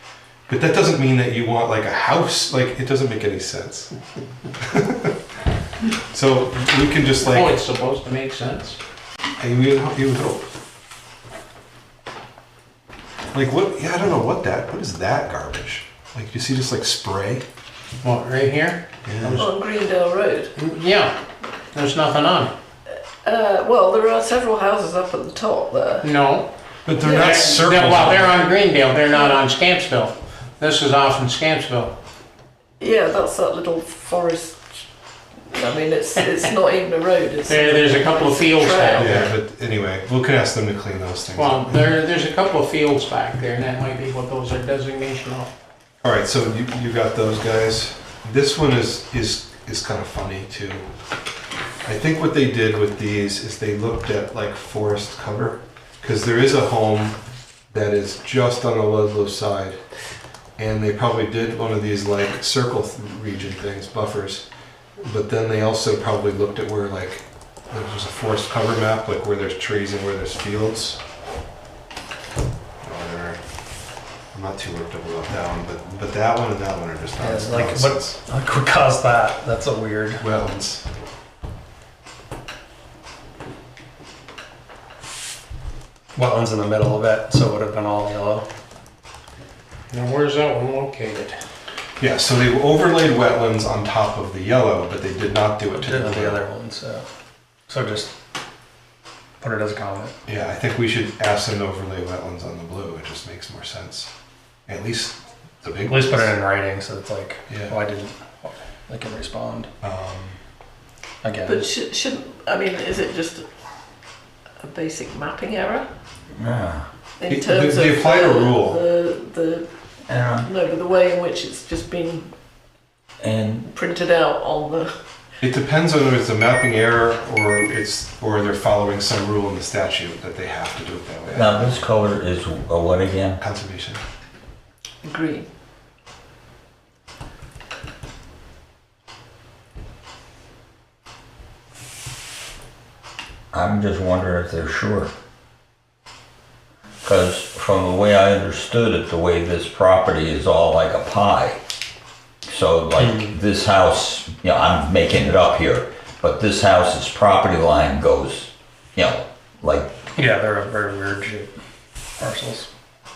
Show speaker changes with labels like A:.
A: But that doesn't mean that you want like a house. Like it doesn't make any sense. so we can just like
B: oh, it's supposed to make sense.
A: I mean, you would- you would hope. Like what? Yeah, I don't know what that. What is that garbage? Like you see, just like spray.
B: What, right here?
A: Yeah.
C: On Greendale Road.
B: Yeah, there's nothing on it.
C: Uh, well, there are several houses up at the top there.
B: No.
A: But they're not circles.
B: They're- Well, they're on Greendale, they're not on Scampsville. This is off in Scampsville.
C: Yeah, that's that little forest. I mean, it's it's not even a road. It's
B: There, there's a couple of fields back.
A: yeah, but anyway, we can ask them to clean those things.
B: Well,
A: up.
B: there, there's a couple of fields back there, and that might be what those are designation of.
A: All right, so you, you got those guys. This one is is is kind of funny too. I think what they did with these is they looked at like forest cover because there is a home that is just on the Ludlow side, and they probably did one of these like circle th- region things buffers, but then they also probably looked at where like there's just a forest cover map like where there's trees and where there's fields. Whatever. I'm not too worked up about that one, but but that one and that one are just
D: Yeah,
A: not
D: like, what, like what caused that? That's a weird.
A: wetlands.
D: Wetlands in the middle of it, so it would have been all yellow.
B: Now, where's that one located?
A: Yeah, so they overlaid wetlands on top of the yellow, but they did not do it to
D: Did
A: the,
D: the other ones, so. So just put it as a comment.
A: Yeah, I think we should ask them to overlay wetlands on the blue. It just makes more sense. At least the big.
D: At least put
A: ones.
D: it in writing, so it's like,
A: Yeah.
D: why didn't, they can respond
A: Um,
D: again.
C: But sh- shouldn't I mean? Is it just a- a basic mapping error
E: Yeah.
C: in
A: It-
C: terms
A: they- they
C: of
A: applied a
C: the,
A: rule.
C: The, the
E: And, uh,
C: no, but the way in which it's just been
E: and
C: printed out on the
A: it depends on whether it's a mapping error or it's or they're following some rule in the statute that they have to do it that way.
E: now this color is a what again?
A: Conservation.
C: green.
E: I'm just wondering if they're sure. Because from the way I understood it, the way this property is all like a pie. So like this house, you know, I'm making it up here, but this house's property line goes, you know, like
D: Yeah, they're very weird shaped parcels.